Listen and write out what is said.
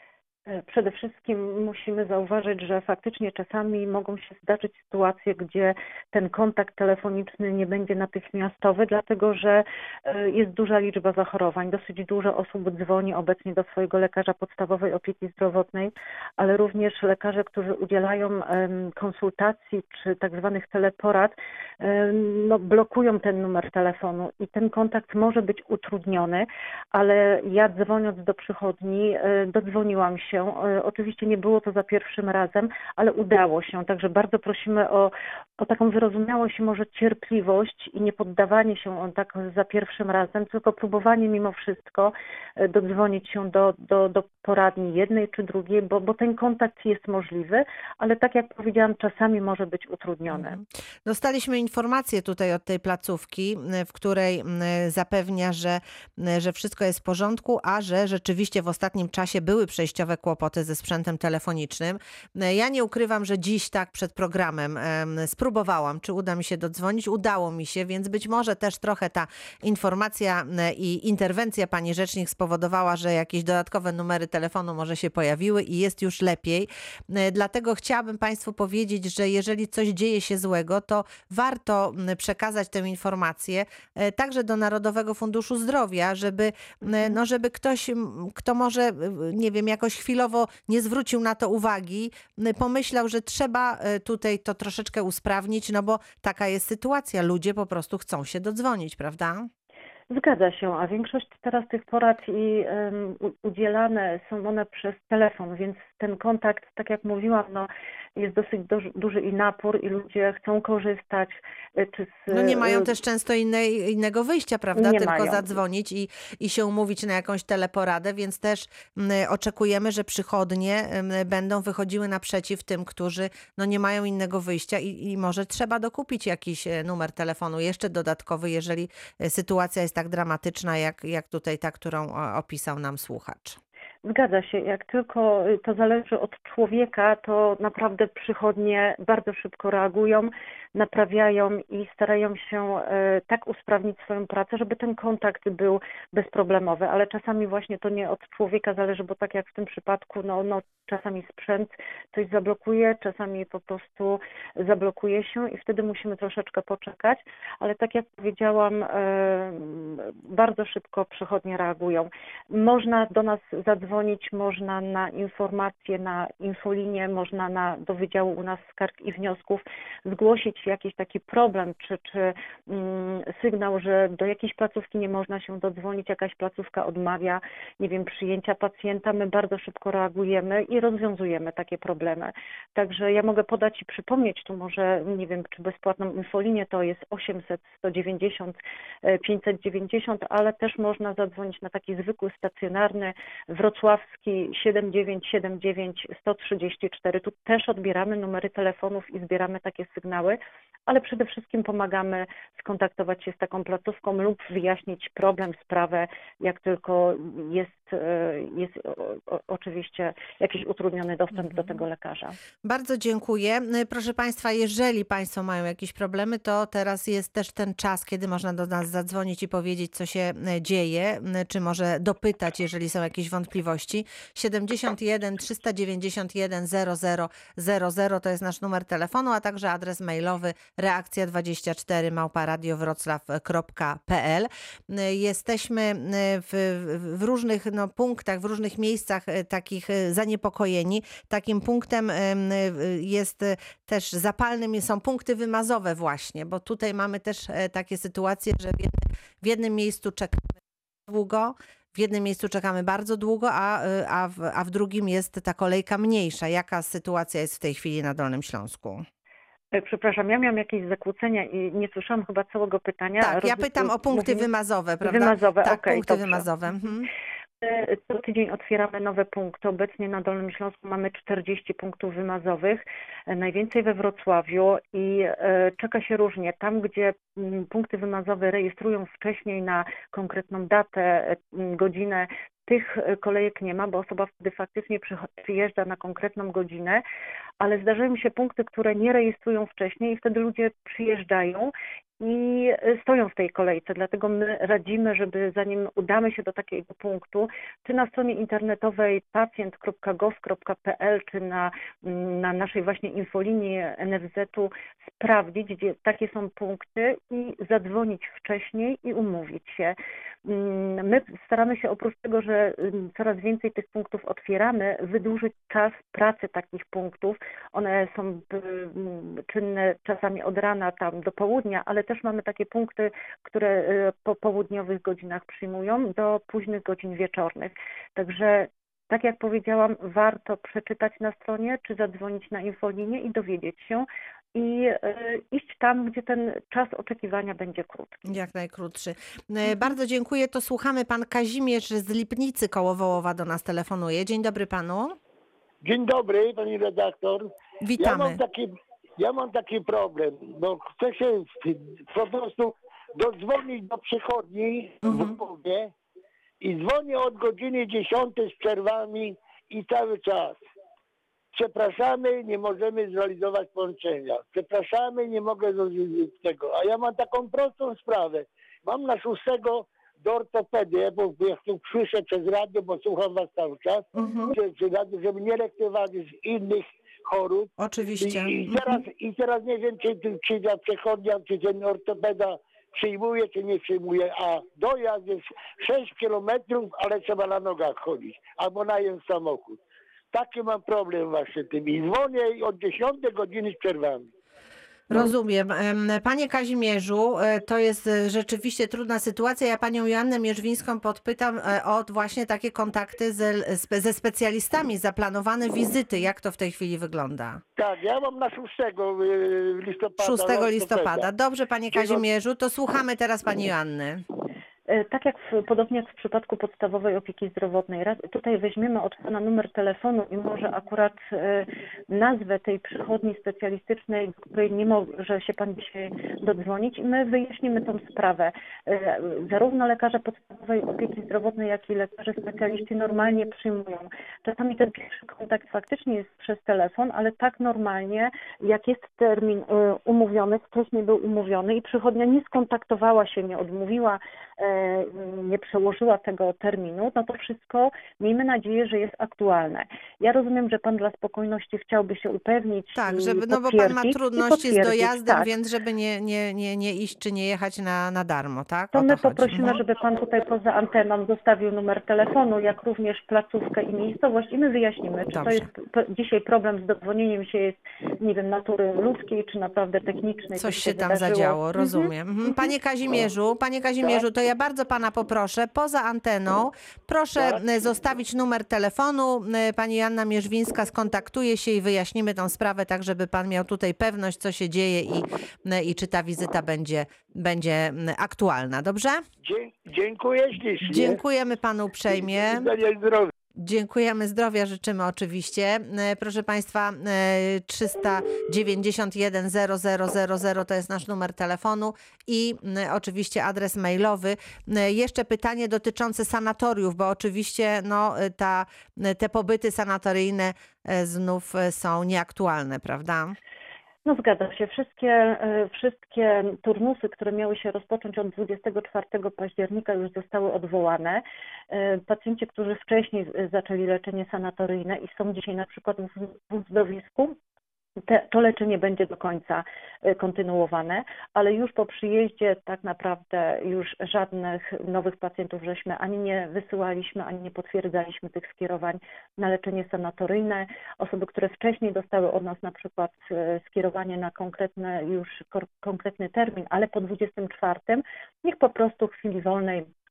Przede wszystkim musimy zauważyć, że faktycznie czasami mogą się zdarzyć sytuacje, gdzie ten kontakt telefoniczny nie będzie natychmiastowy, dlatego że e, jest duża liczba zachorowań. Dosyć dużo osób dzwoni obecnie do swojego lekarza podstawowej opieki zdrowotnej, ale również lekarze, którzy udzielają konsultacji czy tak zwanych teleporad, no, blokują ten numer telefonu i ten kontakt może być utrudniony, ale ja dzwoniąc do przychodni e, dodzwoniłam się. Oczywiście nie było to za pierwszym razem, ale udało się. Także bardzo prosimy o, o taką wyrozumiałość i może cierpliwość i nie poddawanie się on tak za pierwszym razem, tylko próbowanie mimo wszystko e, dodzwonić się do, do, do poradni jednej czy drugiej, bo, bo ten kontakt jest możliwy, ale tak jak powiedziałam, czasami może być utrudniony. Mhm. Dostaliśmy informację tutaj od tej placówki, w której zapewnia, że, że wszystko jest w porządku, a że rzeczywiście w ostatnim czasie były przejściowe kłopoty ze sprzętem telefonicznym. Ja nie ukrywam, że dziś tak przed programem em, spróbowałam, czy uda mi się dodzwonić. Udało mi się, więc być może też trochę ta informacja y, i interwencja pani rzecznik spowodowała, że jakieś dodatkowe numery telefonu może się pojawiły i jest już lepiej. Y, Dlatego chciałabym Państwu powiedzieć, że jeżeli coś dzieje się złego, to warto przekazać tę informację e, także do Narodowego Funduszu Zdrowia, żeby, no, żeby ktoś, kto może, nie wiem, jakoś chwilowo nie zwrócił na to uwagi, pomyślał, że trzeba e, tutaj to troszeczkę usprawnić, no bo taka jest sytuacja. Ludzie po prostu chcą się dodzwonić, prawda? Zgadza się, a większość teraz tych porad i um, udzielane są one przez telefon, więc ten kontakt, tak jak mówiłam, no, jest dosyć duży, duży i napór i ludzie chcą korzystać. y, Czy z, No nie mają y, też często innego wyjścia, prawda? Tylko mają. zadzwonić i, i się umówić na jakąś teleporadę, więc też oczekujemy, że przychodnie będą wychodziły naprzeciw tym, którzy no, nie mają innego wyjścia i, i może trzeba dokupić jakiś e, numer telefonu jeszcze dodatkowy, jeżeli e, sytuacja jest tak dramatyczna, jak, jak tutaj ta, którą opisał nam słuchacz. Zgadza się. Jak tylko y, to zależy od człowieka, to naprawdę przychodnie bardzo szybko reagują, naprawiają i starają się e, tak usprawnić swoją pracę, żeby ten kontakt był bezproblemowy, ale czasami właśnie to nie od człowieka zależy, bo tak jak w tym przypadku, no, no czasami sprzęt coś zablokuje, czasami po prostu zablokuje się i wtedy musimy troszeczkę poczekać, ale tak jak powiedziałam, e, bardzo szybko przychodnie reagują. Można do nas zadzwonić, można na informacje, na infolinię, można na, do Wydziału u nas Skarg i Wniosków zgłosić jakiś taki problem, czy, czy mm, sygnał, że do jakiejś placówki nie można się dodzwonić, jakaś placówka odmawia, nie wiem, przyjęcia pacjenta. My bardzo szybko reagujemy i rozwiązujemy takie problemy. Także ja mogę podać i przypomnieć tu może, nie wiem, czy bezpłatną infolinię to jest 800 190 e, 590, ale też można zadzwonić na taki zwykły stacjonarny wrocławski 7979 134. Tu też odbieramy numery telefonów i zbieramy takie sygnały, ale przede wszystkim pomagamy skontaktować się z taką placówką lub wyjaśnić problem, sprawę, jak tylko jest, e, jest oczywiście jakiś utrudniony dostęp do tego lekarza. Bardzo dziękuję. Y, Proszę Państwa, jeżeli Państwo mają jakieś problemy, to teraz jest też ten czas, kiedy można do nas zadzwonić i powiedzieć, co się y, dzieje, czy może dopytać, jeżeli są jakieś wątpliwości. 71 391 00 00 to jest nasz numer telefonu, a także adres mailowy reakcja24 małparadiowroclaw.pl. Jesteśmy y, w, w różnych no, punktach, w różnych miejscach y, takich y, zaniepokojeni. Takim punktem em, jest też zapalnym są punkty wymazowe właśnie, bo tutaj mamy też takie sytuacje, że w jednym, w jednym miejscu czekamy długo, w jednym miejscu czekamy bardzo długo, a, y, a, w, a w drugim jest ta kolejka mniejsza. Jaka sytuacja jest w tej chwili na Dolnym Śląsku? E, Przepraszam, ja miałam jakieś zakłócenia i nie słyszałam chyba całego pytania. Tak, ja pytam o punkty wymazowe, prawda? Wymazowe, tak, okej, punkty dobrze. wymazowe. Mhm. Co tydzień otwieramy nowe punkty. Obecnie na Dolnym Śląsku mamy 40 punktów wymazowych, e, najwięcej we Wrocławiu i e, czeka się różnie. Tam, gdzie mm, punkty wymazowe rejestrują wcześniej na konkretną datę, e, godzinę, tych kolejek nie ma, bo osoba wtedy faktycznie przyjeżdża na konkretną godzinę, ale zdarzają się punkty, które nie rejestrują wcześniej i wtedy ludzie przyjeżdżają i stoją w tej kolejce. Dlatego my radzimy, żeby zanim udamy się do takiego punktu, czy na stronie internetowej pacjent.gov.pl, czy na, na naszej właśnie infolinii NFZ-u sprawdzić, gdzie takie są punkty i zadzwonić wcześniej i umówić się. Mm, My staramy się oprócz tego, że mm, coraz więcej tych punktów otwieramy, wydłużyć czas pracy takich punktów. One są mm, czynne czasami od rana tam do południa, ale też mamy takie punkty, które e, po południowych godzinach przyjmują do późnych godzin wieczornych. Także tak jak powiedziałam, warto przeczytać na stronie, czy zadzwonić na infolinię i dowiedzieć się i e, iść tam, gdzie ten czas oczekiwania będzie krótki. Jak najkrótszy. E, Bardzo dziękuję. To słuchamy. Pan Kazimierz z Lipnicy koło Wołowa do nas telefonuje. Dzień dobry panu. Dzień dobry, pani redaktor. Ja Witamy. mam taki, ja mam taki problem, bo chcę się po prostu dodzwonić do przychodni Mhm. w Lwowie i dzwonię od godziny 10 z przerwami i cały czas. Przepraszamy, nie możemy zrealizować połączenia. Przepraszamy, nie mogę zrobić tego. A ja mam taką prostą sprawę. Mam na szóstego do ortopedy, bo jak tu słyszę przez radio, bo słucham was cały czas, Mhm. czy radio, żeby nie lekceważyć innych chorób. Oczywiście. I, i, teraz, I teraz nie wiem, czy, czy, czy ta przechodnia, czy ten ortopeda przyjmuje, czy nie przyjmuje, a dojazd jest 6 kilometrów, ale trzeba na nogach chodzić, albo najem samochód. Taki mam problem właśnie tym i dzwonię od 10 godziny z przerwami. Rozumiem. Em, Panie Kazimierzu, e, to jest e, rzeczywiście trudna sytuacja. Ja panią Joannę Mierzwińską podpytam e, o właśnie takie kontakty ze, ze specjalistami, zaplanowane wizyty. Jak to w tej chwili wygląda? Tak, ja mam na 6 y, listopada. 6 ortopeda. listopada. Dobrze, panie Kazimierzu, to słuchamy teraz pani Joanny. E, Tak jak w, podobnie jak w przypadku podstawowej opieki zdrowotnej, tutaj weźmiemy od Pana numer telefonu i może akurat e, nazwę tej przychodni specjalistycznej, do której nie może się Pan dzisiaj dodzwonić i my wyjaśnimy tą sprawę. E, Zarówno lekarze podstawowej opieki zdrowotnej, jak i lekarze specjaliści normalnie przyjmują. Czasami ten pierwszy kontakt faktycznie jest przez telefon, ale tak normalnie, jak jest termin umówiony, wcześniej był umówiony i przychodnia nie skontaktowała się, nie odmówiła, nie przełożyła tego terminu, no to wszystko miejmy nadzieję, że jest aktualne. Ja rozumiem, że Pan dla spokojności chciałby się upewnić. Tak, żeby, no bo pan ma trudności z dojazdem, tak. więc żeby nie, nie, nie, nie iść czy nie jechać na, na darmo, tak? To O my chodzi. poprosimy, Mhm. żeby Pan tutaj poza anteną zostawił numer telefonu, jak również placówkę i miejscowość i my wyjaśnimy, czy to Dobrze. jest p- dzisiaj problem z dodzwonieniem się jest, nie wiem, natury ludzkiej, czy naprawdę technicznej. Coś co się tam wydarzyło. zadziało, Mhm. rozumiem. Mhm. Panie Kazimierzu, panie Kazimierzu, to ja bardzo pana poproszę, poza anteną, proszę Tak. e, zostawić numer telefonu. E, Pani Janna Mierzwińska skontaktuje się i wyjaśnimy tą sprawę, tak żeby pan miał tutaj pewność, co się dzieje i, e, i czy ta wizyta będzie, będzie aktualna. Dobrze? Dziękuję ślicznie. Dziękujemy panu uprzejmie. Zdrowia. Dziękujemy, zdrowia życzymy oczywiście. E, Proszę Państwa, e, 391 0000 to jest nasz numer telefonu i oczywiście adres mailowy. E, Jeszcze pytanie dotyczące sanatoriów, bo oczywiście no, e, ta, te pobyty sanatoryjne e, znów e, są nieaktualne, prawda? No zgadza się. Wszystkie, e, wszystkie turnusy, które miały się rozpocząć od 24 października już zostały odwołane. E, Pacjenci, którzy wcześniej e, zaczęli leczenie sanatoryjne i są dzisiaj na przykład w uzdrowisku, te, to leczenie będzie do końca e, kontynuowane, ale już po przyjeździe tak naprawdę już żadnych nowych pacjentów żeśmy ani nie wysyłaliśmy, ani nie potwierdzaliśmy tych skierowań na leczenie sanatoryjne. Osoby, które wcześniej dostały od nas na przykład e, skierowanie na konkretny już konkretny termin, ale po 24, niech po prostu w chwili wolnej